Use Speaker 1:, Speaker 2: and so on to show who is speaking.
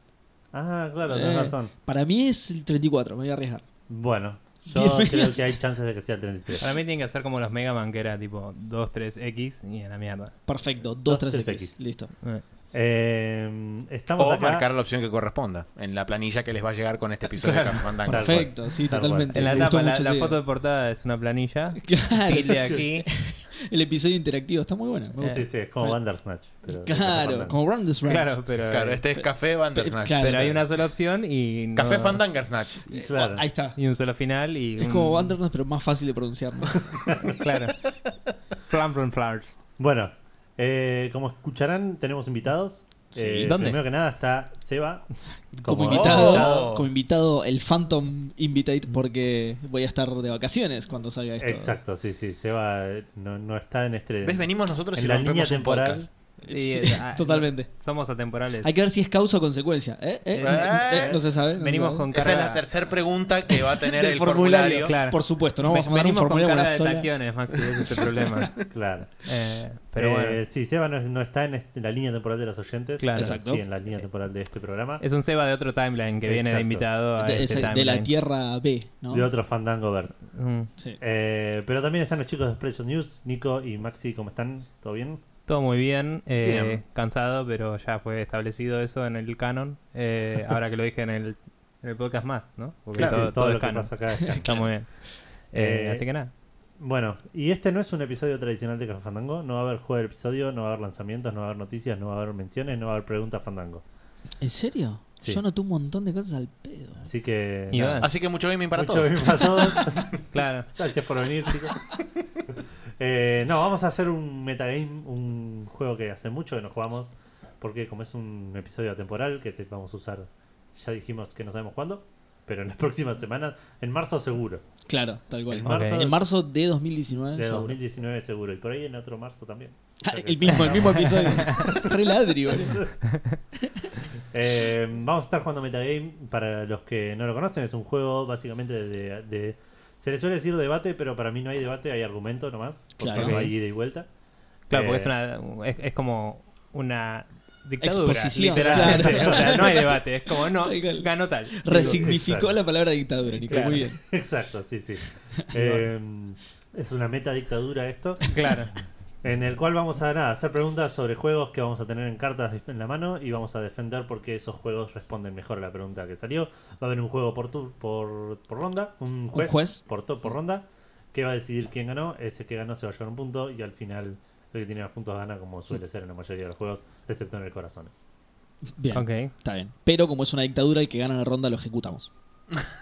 Speaker 1: Ah, claro, tenés
Speaker 2: Eh,
Speaker 1: razón.
Speaker 2: Para mí es el 34, me voy a arriesgar.
Speaker 1: Bueno, yo
Speaker 2: Bienvenidos.
Speaker 1: creo que hay chances de que sea 33.
Speaker 3: Para mí tienen que hacer como los Mega Man, que era tipo 2, 3, X y a la mierda.
Speaker 2: Perfecto, 2,
Speaker 1: Dos,
Speaker 2: 3,
Speaker 1: tres
Speaker 2: x
Speaker 1: X.
Speaker 2: Listo.
Speaker 3: Eh,
Speaker 1: Eh, estamos
Speaker 4: O
Speaker 1: acá.
Speaker 4: marcar la opción que corresponda en la planilla que les va a llegar con este episodio
Speaker 3: Claro.
Speaker 4: de Café Fandango.
Speaker 1: Tal
Speaker 2: Perfecto, sí,
Speaker 1: Tal
Speaker 2: totalmente.
Speaker 1: cual.
Speaker 3: En la
Speaker 2: Me gustó
Speaker 3: tapa, la,
Speaker 2: mucho
Speaker 3: la
Speaker 2: esa
Speaker 3: foto de
Speaker 2: idea.
Speaker 3: portada es una planilla.
Speaker 2: Claro,
Speaker 3: Tilde aquí.
Speaker 2: el episodio interactivo está muy bueno. me gusta.
Speaker 1: Sí, sí, es como Bandersnatch. pero de Café
Speaker 2: Eh. Claro,
Speaker 1: Fandango.
Speaker 2: como Run this Ranch.
Speaker 3: Claro, pero,
Speaker 4: Claro, este es Café Bandersnatch.
Speaker 2: Claro.
Speaker 3: pero hay una sola opción y. no-
Speaker 4: Café Fandangersnatch.
Speaker 2: Eh, oh,
Speaker 1: claro.
Speaker 2: Ahí está.
Speaker 3: Y un solo final y.
Speaker 2: Es
Speaker 3: un-
Speaker 2: como Wanderers, pero más fácil de pronunciar. ¿no?
Speaker 3: Claro. Flam, flam, flars.
Speaker 1: Bueno, eh, como escucharán, tenemos invitados.
Speaker 2: Sí.
Speaker 1: Eh,
Speaker 3: ¿Dónde?
Speaker 1: Primero que nada está Seba.
Speaker 2: como,
Speaker 1: Como-
Speaker 2: invitado,
Speaker 4: ¡Oh!
Speaker 2: como invitado, el Phantom Invitate, porque voy a estar de vacaciones cuando salga esto.
Speaker 1: Exacto, sí, sí. Seba eh, no, no está en este.
Speaker 4: ¿Ves? Venimos nosotros y
Speaker 1: en la línea
Speaker 4: rompemos un
Speaker 1: temporal.
Speaker 4: podcast.
Speaker 2: Sí,
Speaker 3: Y, ah,
Speaker 2: totalmente.
Speaker 3: Somos atemporales.
Speaker 2: Hay que ver si es causa o consecuencia. ¿Eh? ¿Eh?
Speaker 3: Eh,
Speaker 2: Eh, No se sabe. no se
Speaker 3: Venimos
Speaker 2: sabe.
Speaker 3: con
Speaker 4: Esa es
Speaker 3: carga.
Speaker 4: la tercera pregunta que va a tener
Speaker 2: Del
Speaker 4: el
Speaker 2: formulario.
Speaker 4: formulario.
Speaker 3: Claro.
Speaker 2: Por supuesto, no vamos a
Speaker 3: Ve-
Speaker 2: mandar un
Speaker 3: venimos con
Speaker 2: formulario a
Speaker 3: carga
Speaker 2: una
Speaker 3: de
Speaker 2: sola.
Speaker 3: taquiones, Maxi, ese es el problema.
Speaker 1: Claro.
Speaker 3: Eh, pero
Speaker 1: Eh,
Speaker 3: bueno.
Speaker 1: Sí, Seba no, no está en, este- en la línea temporal de los oyentes.
Speaker 3: Claro.
Speaker 2: Exacto.
Speaker 1: Sí, en la línea temporal de este programa.
Speaker 3: Es un Seba de otro timeline que viene de
Speaker 1: Exacto.
Speaker 3: invitado a
Speaker 2: De,
Speaker 3: este
Speaker 2: esa- de la
Speaker 3: timeline.
Speaker 2: tierra B, ¿no?
Speaker 1: De otro Fandangoverse.
Speaker 3: Mm.
Speaker 2: Sí.
Speaker 1: Eh, pero también están los chicos de Expression News, Nico y Maxi, ¿cómo están? ¿Todo bien?
Speaker 3: Todo muy bien, eh,
Speaker 4: Bien.
Speaker 3: cansado, pero ya fue establecido eso en el canon. Eh, ahora que lo dije en el, en el podcast más, ¿no? Porque
Speaker 4: Claro,
Speaker 1: Sí,
Speaker 3: todo, todo
Speaker 1: lo
Speaker 3: es
Speaker 1: que
Speaker 3: canon.
Speaker 1: pasa acá. es canon.
Speaker 3: Está muy bien. Eh,
Speaker 1: Eh,
Speaker 3: así que nada.
Speaker 1: Bueno, y este no es un episodio tradicional de Café Fandango. No va a haber juego del episodio, no va a haber lanzamientos, no va a haber noticias, no va a haber menciones, no va a haber preguntas Fandango.
Speaker 2: ¿En serio?
Speaker 1: Sí.
Speaker 2: Yo noté un montón de cosas al pedo.
Speaker 1: Así que.
Speaker 3: Y
Speaker 1: nada,
Speaker 3: va.
Speaker 4: Así que mucho gaming para
Speaker 1: mucho
Speaker 4: todos.
Speaker 1: bien para todos.
Speaker 3: Claro.
Speaker 1: Gracias por venir, chicos. Eh, no, vamos a hacer un metagame, un juego que hace mucho que no jugamos. Porque, como es un episodio atemporal que te vamos a usar, ya dijimos que no sabemos cuándo, pero en las próximas semanas, en marzo seguro.
Speaker 2: Claro, tal cual.
Speaker 1: En
Speaker 2: En marzo,
Speaker 1: marzo-
Speaker 2: de 2019.
Speaker 1: De
Speaker 2: seguro.
Speaker 1: 2019 seguro. Y por ahí en otro marzo también.
Speaker 2: Ah, el mismo, el mismo episodio. Re ladri, boludo.
Speaker 1: Eh, vamos a estar jugando Metagame. Para los que no lo conocen, es un juego básicamente de. de- se le suele decir debate, pero para mí no hay debate, hay argumento nomás. Porque
Speaker 2: Claro.
Speaker 1: no hay ida y vuelta.
Speaker 3: Claro,
Speaker 1: Eh,
Speaker 3: porque es, una, es, es como una dictadura,
Speaker 2: Exposición,
Speaker 3: literalmente.
Speaker 2: claro.
Speaker 3: O sea, no hay debate, es como no,
Speaker 2: Tal cual.
Speaker 3: ganó tal.
Speaker 2: Resignificó
Speaker 1: Exacto.
Speaker 2: la palabra dictadura, Nico.
Speaker 3: Claro.
Speaker 2: Muy bien.
Speaker 1: Exacto, sí, sí. Eh, es una meta dictadura esto.
Speaker 3: Claro.
Speaker 1: En el cual vamos a nada, hacer preguntas sobre juegos que vamos a tener en cartas en la mano y vamos a defender porque esos juegos responden mejor a la pregunta que salió. Va a haber un juego por tur- por, por ronda, un juez,
Speaker 2: juez.
Speaker 1: Por, to- por ronda, que va a decidir quién ganó. Ese que ganó se va a llevar un punto y al final el que tiene más puntos gana, como suele ser en la mayoría de los juegos, excepto en el Corazones.
Speaker 2: Bien.
Speaker 3: Ok. Eh,
Speaker 2: Está bien. Pero como es una dictadura, el que gana la ronda lo ejecutamos.